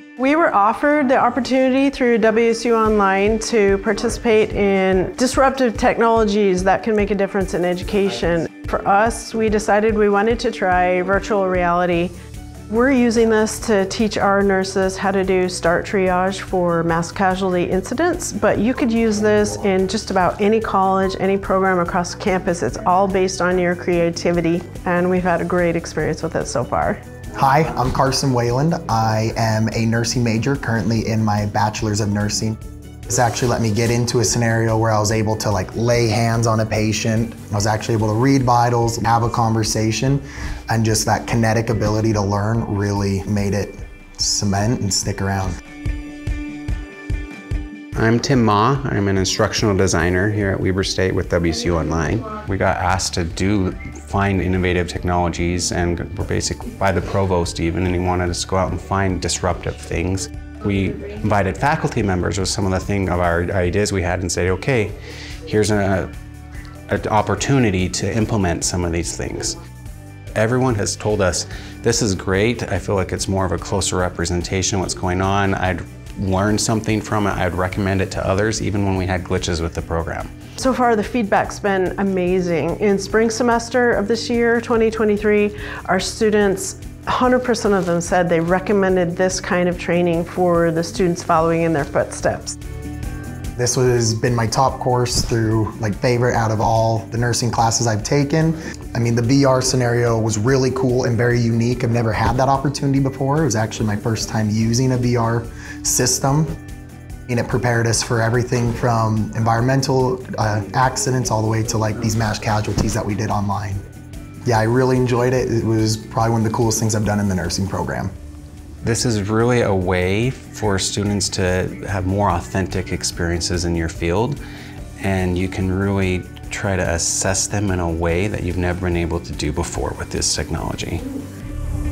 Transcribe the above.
We were offered the opportunity through WSU Online to participate in disruptive technologies that can make a difference in education. For us, we decided we wanted to try virtual reality we're using this to teach our nurses how to do start triage for mass casualty incidents, but you could use this in just about any college, any program across campus. It's all based on your creativity, and we've had a great experience with it so far. Hi, I'm Carson Wayland. I am a nursing major currently in my Bachelor's of Nursing. This actually let me get into a scenario where I was able to like lay hands on a patient. I was actually able to read vitals, have a conversation, and just that kinetic ability to learn really made it cement and stick around. I'm Tim Ma. I'm an instructional designer here at Weber State with WSU Online. We got asked to do find innovative technologies and we're basically by the provost even and he wanted us to go out and find disruptive things. We invited faculty members with some of the thing of our ideas we had and said, okay, here's an opportunity to implement some of these things. Everyone has told us, this is great. I feel like it's more of a closer representation of what's going on. I'd learned something from it. I'd recommend it to others, even when we had glitches with the program. So far, the feedback's been amazing. In spring semester of this year, 2023, our students 100% of them said they recommended this kind of training for the students following in their footsteps. This has been my top course through like favorite out of all the nursing classes I've taken. I mean, the VR scenario was really cool and very unique. I've never had that opportunity before. It was actually my first time using a VR system. And it prepared us for everything from environmental uh, accidents all the way to like these mass casualties that we did online. Yeah, I really enjoyed it. It was probably one of the coolest things I've done in the nursing program. This is really a way for students to have more authentic experiences in your field and you can really try to assess them in a way that you've never been able to do before with this technology.